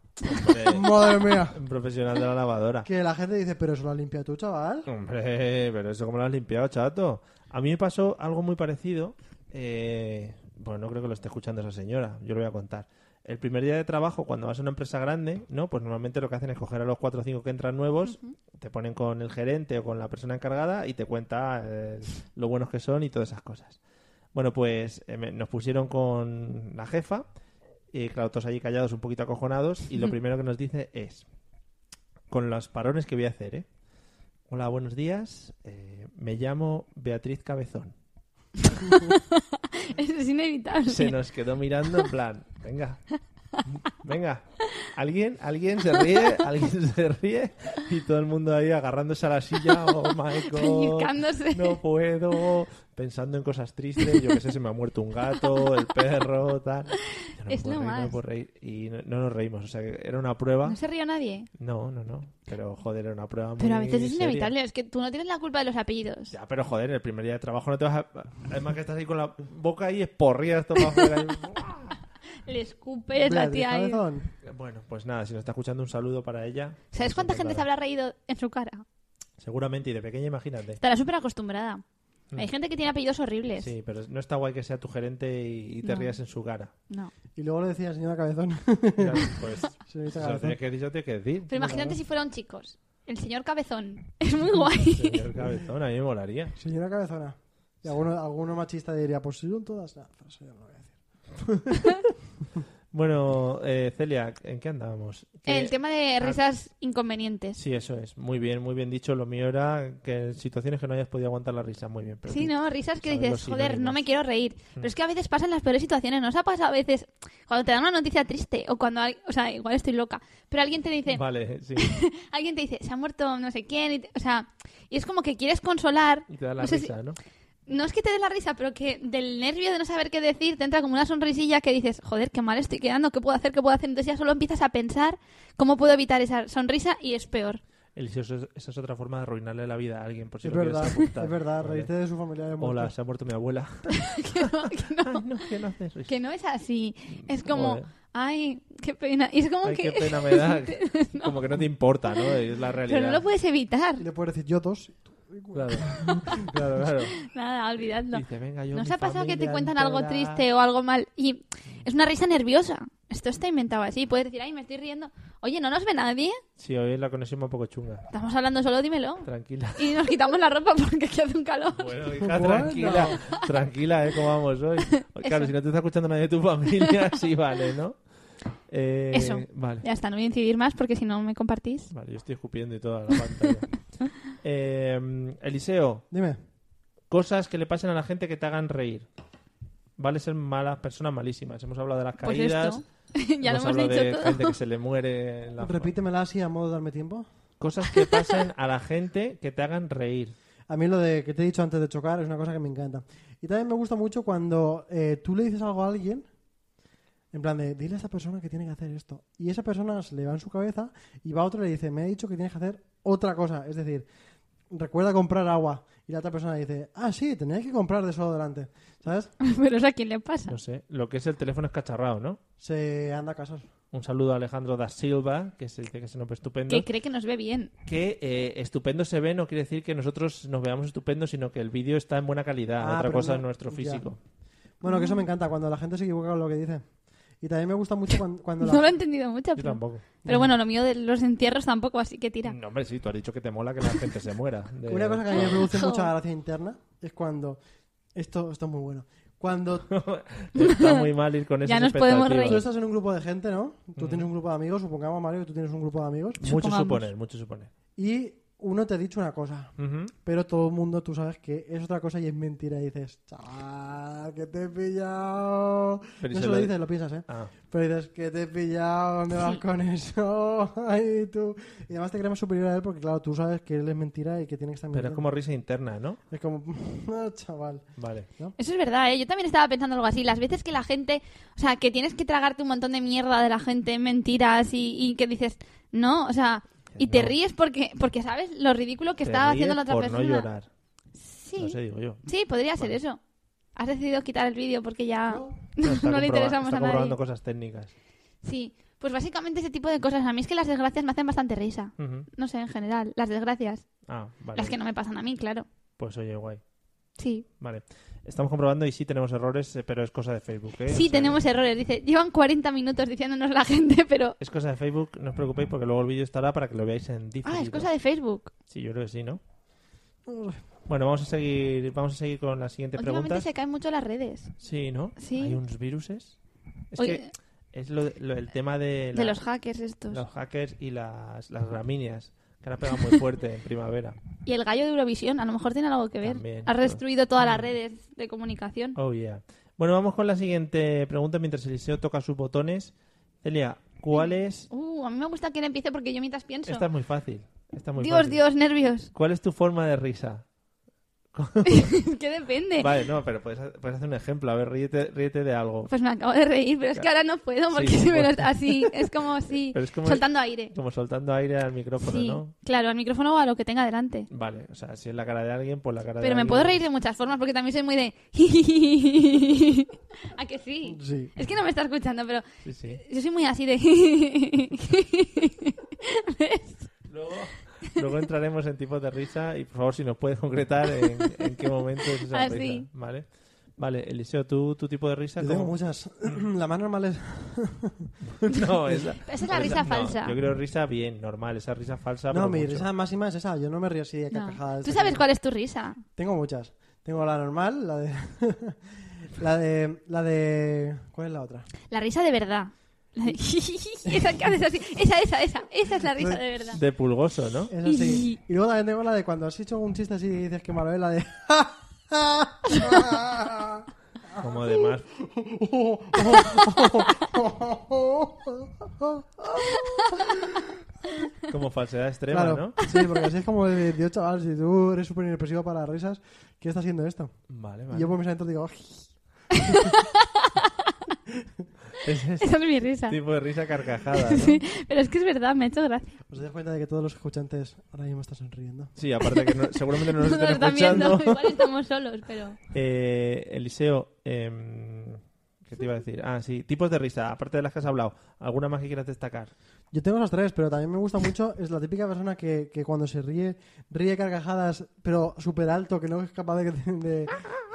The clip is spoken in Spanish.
Hombre, Madre mía. un profesional de la lavadora. Que la gente dice, pero eso lo has limpiado tú, chaval. Hombre, pero eso como lo has limpiado, chato. A mí me pasó algo muy parecido. eh, bueno, no creo que lo esté escuchando esa señora, yo lo voy a contar. El primer día de trabajo, cuando vas a una empresa grande, ¿no? Pues normalmente lo que hacen es coger a los cuatro o cinco que entran nuevos, te ponen con el gerente o con la persona encargada y te cuenta eh, lo buenos que son y todas esas cosas. Bueno, pues eh, me- nos pusieron con la jefa, y claro, todos allí callados, un poquito acojonados, y lo primero que nos dice es, con los parones que voy a hacer, ¿eh? Hola, buenos días. Eh, me llamo Beatriz Cabezón. Eso es inevitable. Se nos quedó mirando en plan, venga, venga. Alguien, alguien se ríe, alguien se ríe y todo el mundo ahí agarrándose a la silla, oh my god, Pellizcándose. no puedo, pensando en cosas tristes, yo que sé, se me ha muerto un gato, el perro, tal. Yo no me Es puedo reír, lo no me más. puedo reír. Y no, no nos reímos, o sea, que era una prueba. No se ríe nadie. No, no, no, pero joder, era una prueba muy Pero a veces es seria. inevitable, es que tú no tienes la culpa de los apellidos. Ya, pero joder, el primer día de trabajo no te vas a... Además que estás ahí con la boca ahí esporrida, esto para afuera. ahí. Le escupes la Beatriz tía ahí. Cabezón. Bueno, pues nada, si nos está escuchando un saludo para ella. ¿Sabes cuánta gente se sabrá? habrá reído en su cara? Seguramente, y de pequeña imagínate. Estará súper acostumbrada. Mm. Hay gente que tiene apellidos horribles. Sí, pero no está guay que sea tu gerente y, y te No. rías en su cara. No. Y luego le decía, señora Cabezón. Claro, pues si Señorita se lo Cabezón. tienes que decir, yo tienes que decir. Pero imagínate si fueran chicos. El señor Cabezón. Es muy guay. Señor Cabezón, a mí me molaría. Señora Cabezona. Y alguno, alguno machista diría, pues si son todas. Nah, pero eso yo no lo voy a decir. Bueno, eh, Celia, ¿en qué andábamos? Que- El tema de risas inconvenientes. Sí, eso es. Muy bien, muy bien dicho. Lo mío era que en situaciones que no hayas podido aguantar la risa, muy bien. pero Sí, tú- ¿no? Risas que Sabes los Hmm. dices, joder, no sinónimos. me quiero reír. Pero es que a veces pasan las peores situaciones. ¿No os ha pasado a veces cuando te dan una noticia triste o cuando... hay- O sea, igual estoy loca. Pero alguien te dice, Vale, sí. alguien te dice, se ha muerto no sé quién. y te- o sea, y es como que quieres consolar. Y te da la no, sé si- risa, ¿no? no es que te dé la risa, pero que del nervio de no saber qué decir te entra como una sonrisilla que dices, joder, qué mal estoy quedando, qué puedo hacer, qué puedo hacer. Entonces ya solo empiezas a pensar cómo puedo evitar esa sonrisa y es peor. Eliseo, eso es- esa es otra forma de arruinarle la vida a alguien, por si Es lo quieres verdad, apuntar. es verdad. Vale. Reírte de su familia de Hola, se ha muerto mi abuela. que, no, que no, Ay, no, que no haces risa. que no es así. Es como, Joder. ay, qué pena. Y es como Ay, que... qué pena me da. Como que no te importa, ¿no? Es la realidad. Pero no lo puedes evitar. Y le puedes decir, yo dos. Claro, claro, claro. Nada, olvidadlo. Dice, venga, yo ¿No os mi ha pasado que te familia cuentan entera- algo triste o algo mal? Y es una risa nerviosa. Esto está inventado así. Puedes decir, ay, me estoy riendo. Oye, ¿no nos ve nadie? Sí, hoy la conexión va un poco chunga. Estamos hablando solo, dímelo. Tranquila. Y nos quitamos la ropa porque aquí hace un calor. Bueno, hija, tranquila. Tranquila, ¿eh? ¿Cómo vamos hoy? Claro, Eso. si no te está escuchando nadie de tu familia, sí, vale, ¿no? Eh, Eso. Vale. Ya está, no voy a incidir más porque si no me compartís. Vale, yo estoy escupiendo y toda la pantalla. Eh, Eliseo, Dime. cosas que le pasen a la gente que te hagan reír. Vale ser malas personas malísimas. Hemos hablado de las Pues caídas. esto. ya lo hemos hablado dicho de todo. gente que se le muere. en la- Repítemela así a modo de darme tiempo. Cosas que pasen a la gente que te hagan reír. A mí lo de que te he dicho antes de chocar es una cosa que me encanta. Y también me gusta mucho cuando eh, tú le dices algo a alguien, en plan de, dile a esa persona que tiene que hacer esto. Y esa persona se le va en su cabeza y va a otro y le dice, me he dicho que tienes que hacer otra cosa. Es decir, recuerda comprar agua. Y la otra persona dice, ah, sí, tenías que comprar de solo delante. ¿Sabes? Pero eso a quién le pasa. No sé. Lo que es el teléfono es cacharrado, ¿no? Se anda a casar. Un saludo a Alejandro da Silva, que se dice que es un hombre estupendo. Que cree que nos ve bien. Que eh, estupendo se ve no quiere decir que nosotros nos veamos estupendos, sino que el vídeo está en buena calidad. Ah, Otra pero cosa no- es nuestro ya. físico. Bueno, que eso me encanta, cuando la gente se equivoca con lo que dice. Y también me gusta mucho cuando, cuando No lo he la... entendido mucho. Yo Pero, tampoco. pero bueno, lo mío de los entierros tampoco, así que tira. No, Mm, hombre, sí, tú has dicho que te mola que la gente se muera. De- Una cosa que a mí me produce Jo. mucha gracia interna es cuando... Esto, esto es muy bueno. Cuando Está muy mal ir con esas Ya nos podemos expectativas. Tú reír. estás en un grupo de gente, ¿no? Tú tienes un grupo de amigos, supongamos, Mario, que tú tienes un grupo de amigos. Mucho Supongamos. suponer, mucho suponer. Y uno te ha dicho una cosa, Ujú. pero todo el mundo tú sabes que es otra cosa y es mentira. Y dices, chaval, que te he pillado. Pero y no se se lo lo- dices, lo piensas, ¿eh? Ah, Pero dices, que te he pillado, ¿dónde vas con eso? Ay, tú. Y además te crees más superior a él porque, claro, tú sabes que él es mentira y que tiene que estar pero es mintiendo. como risa interna, ¿no? Es como, "Ah, chaval. Vale. Eso es verdad, ¿eh? Yo también estaba pensando algo así. Las veces que la gente... O sea, que tienes que tragarte un montón de mierda de la gente, mentiras y, y que dices... No, o sea... gracias. Y te No, ríes porque, porque sabes lo ridículo que te estaba haciendo ríes la otra por persona. no llorar. Sí, No sé, digo yo. sí, podría ser eso. Has decidido quitar el vídeo porque ya no, Está le comproba- interesamos está a nadie. comprobando cosas técnicas. Sí, pues básicamente ese tipo de cosas. A mí es que las desgracias me hacen bastante risa. Ujú. No sé, en general, las desgracias. Ah, vale. Las que no me pasan a mí, claro. Pues oye, guay. Sí. Vale. Estamos comprobando y sí tenemos errores, eh, pero es cosa de Facebook, ¿eh? O Sí, sea, tenemos errores. Dice, llevan 40 minutos diciéndonos la gente, pero... Es cosa de Facebook, no os preocupéis porque luego el vídeo estará para que lo veáis en diferido. Ah, es cosa de Facebook. Sí, yo creo que sí, ¿no? Bueno, vamos a seguir, vamos a seguir con las siguientes Últimamente preguntas. se caen mucho las redes. Sí, ¿no? Sí. Hay unos viruses. Es Oye, que es lo, de- lo- el tema de, de la- los hackers estos. los hackers y las, las gramíneas, que han pegado muy fuerte en primavera. Y el gallo de Eurovisión, a lo mejor tiene algo que ver. También, ha todo. destruido todas las redes de comunicación. Oh, yeah. Bueno, vamos con la siguiente pregunta mientras Eliseo toca sus botones. Celia, ¿cuál es...? Uh, a mí me gusta que él empiece porque yo mientras pienso. Esta es muy fácil. Esta es muy Dios, fácil. Dios, nervios. ¿Cuál es tu forma de risa? es que depende. Vale, no, pero puedes, ha- puedes hacer un ejemplo. A ver, ríete, ríete de algo. Pues me acabo de reír, pero es que ahora no puedo porque Sí, si me lo- bueno. así es como si Pero es como- soltando aire. Como soltando aire al micrófono, Sí, ¿no? claro, al micrófono o a lo que tenga delante. Vale, o sea, si es la cara de alguien, pues la cara de Pero me alguien. puedo reír de muchas formas porque también soy muy de ¿A que sí? Sí. Es que no me está escuchando, pero Sí, sí. yo soy muy así de Luego, luego entraremos en tipos de risa y por favor si nos puedes concretar en, en qué momento es esa Ah, risa. sí. Vale. Vale, Eliseo, ¿tú, tu tipo de risa? Yo tengo cómo? muchas. la más normal es. No, esa, Esa es la risa no, falsa. yo creo risa bien, normal, esa risa falsa. No, pero mi mucho. risa máxima es esa. Yo no me río así de No. carcajadas. Tú sabes cuál es tu risa. Tengo muchas. Tengo la normal, la de. la de. La de. ¿Cuál es la otra? La risa de verdad. La de esa que haces así. Esa, esa, esa. Esa es la risa de verdad. De pulgoso, ¿no? Eso sí. Y luego también tengo la de cuando has hecho un chiste así y dices que malo es la de. Como de más. Como falsedad extrema, claro, ¿no? sí, porque así es como de Dios, chaval, si tú eres súper inexpresivo para las risas, ¿qué está haciendo esto? Vale, Y vale. yo por mis adentros digo, Ese es Esa es mi risa. tipo de risa carcajada, ¿no? Sí, pero es que es verdad, me ha hecho gracia. ¿os dais cuenta de que todos los escuchantes ahora mismo están sonriendo? Sí, aparte que no- seguramente no nos No nos estén están viendo, escuchando. igual estamos solos, pero... Eh, Eliseo, em, ¿qué te iba a decir? Ah, sí, tipos de risa, aparte de las que has hablado. ¿Alguna más que quieras destacar? Yo tengo los tres, pero también me gusta mucho, es la típica persona que, que cuando se ríe, ríe carcajadas, pero súper alto, que no es capaz de... de-